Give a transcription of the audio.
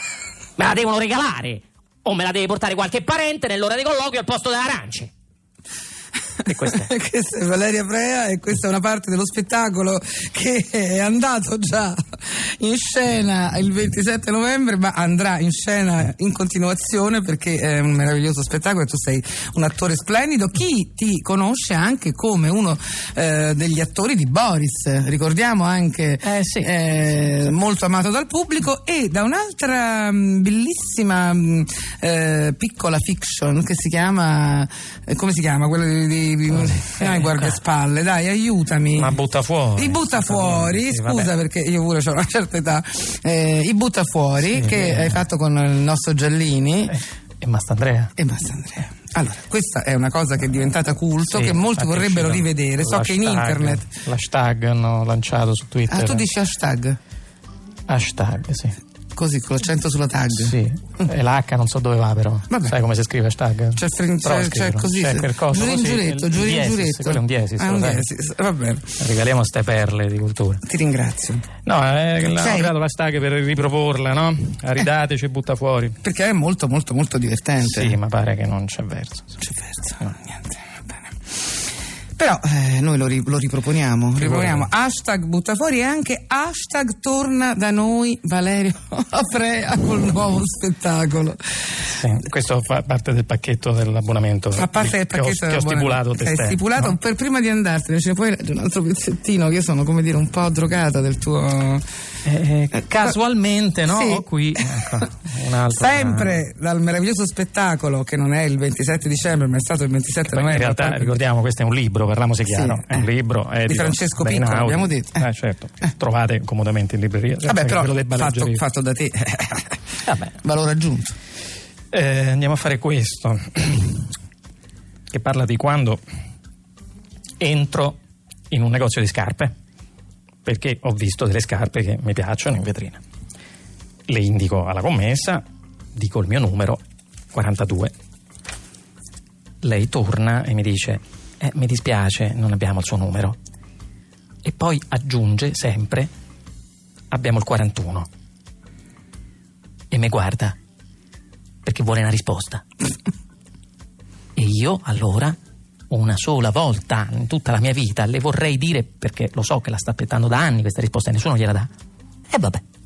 Me la devono regalare o me la deve portare qualche parente nell'ora di colloquio al posto delle arance. E questa è. Questa è Valeria Prea e questa è una parte dello spettacolo che è andato già in scena il 27 novembre ma andrà in scena in continuazione perché è un meraviglioso spettacolo e tu sei un attore splendido. Chi ti conosce anche come uno eh, degli attori di Boris, ricordiamo anche Eh, sì. eh, molto amato dal pubblico e da un'altra mh, bellissima mh, eh, piccola fiction che si chiama eh, come si chiama quella di, di, di non è guardaspalle dai aiutami butta fuori. i butta fuori, scusa perché io pure ho una certa età, eh, i butta fuori Sì, che eh. hai fatto con il nostro Giallini E Mastandrea? e basta Andrea. Allora, questa è una cosa che è diventata culto, Sì, che molti infatti vorrebbero uscito rivedere, so che in l'hashtag- internet... L'hashtag hanno lanciato su Twitter. Ah, tu dici hashtag, Hashtag, sì. così con l'accento sulla tag. Sì. E l'H non so dove va però. Mm. Vabbè. Sai come si scrive hashtag? C'è, fr- Prova a c'è, c'è cioè, scriverlo. così, C'è se- quel coso giurin Cioè, così, giuretto, il giurin diesis, giuretto. Quello è un diesis. Ah, lo un sai? diesis, va bene. Regaliamo ste perle di cultura. Ti ringrazio, No, eh, l'hanno Sei- Eh. creato la hashtag per riproporla, no? Ridateci e butta fuori. perché è molto molto molto divertente. Sì, ma pare che non c'è verso. C'è verso, no, niente, va bene. Però eh, noi lo, ri- lo riproponiamo, riproponiamo hashtag buttafuori e anche hashtag torna da noi Valerio Aprea col nuovo spettacolo. Sì, questo fa parte del pacchetto dell'abbonamento. Fa parte del che ho- pacchetto che ho, stipulato. Che testé, hai stipulato no? per prima di andartene, ce ne puoi leggere un altro pezzettino che io sono come dire un po' drogata del tuo... Eh, eh, casualmente, no? Sì. Ho qui ecco, un altro. Sempre dal meraviglioso spettacolo che non è il 27 dicembre ma è stato il 27 Poi in novembre. realtà ricordiamo, questo è un libro, parliamoci chiaro. Sì. È un libro Di edito Francesco da Piccolo, Einaudi. abbiamo detto. Eh. Eh, certo, trovate comodamente in libreria. senza Vabbè che però ve lo debba leggere fatto, io. fatto da te, Vabbè. valore aggiunto. Eh, andiamo a fare questo, che parla di quando entro in un negozio di scarpe, perché ho visto delle scarpe che mi piacciono in vetrina. Le indico alla commessa, dico il mio numero, 42. Lei torna e mi dice, "Eh, mi dispiace, non abbiamo il suo numero. E poi aggiunge sempre, abbiamo il 41. E me guarda, perché vuole una risposta. e io allora, una sola volta in tutta la mia vita, le vorrei dire, perché lo so che la sta aspettando da anni questa risposta e nessuno gliela dà. E vabbè,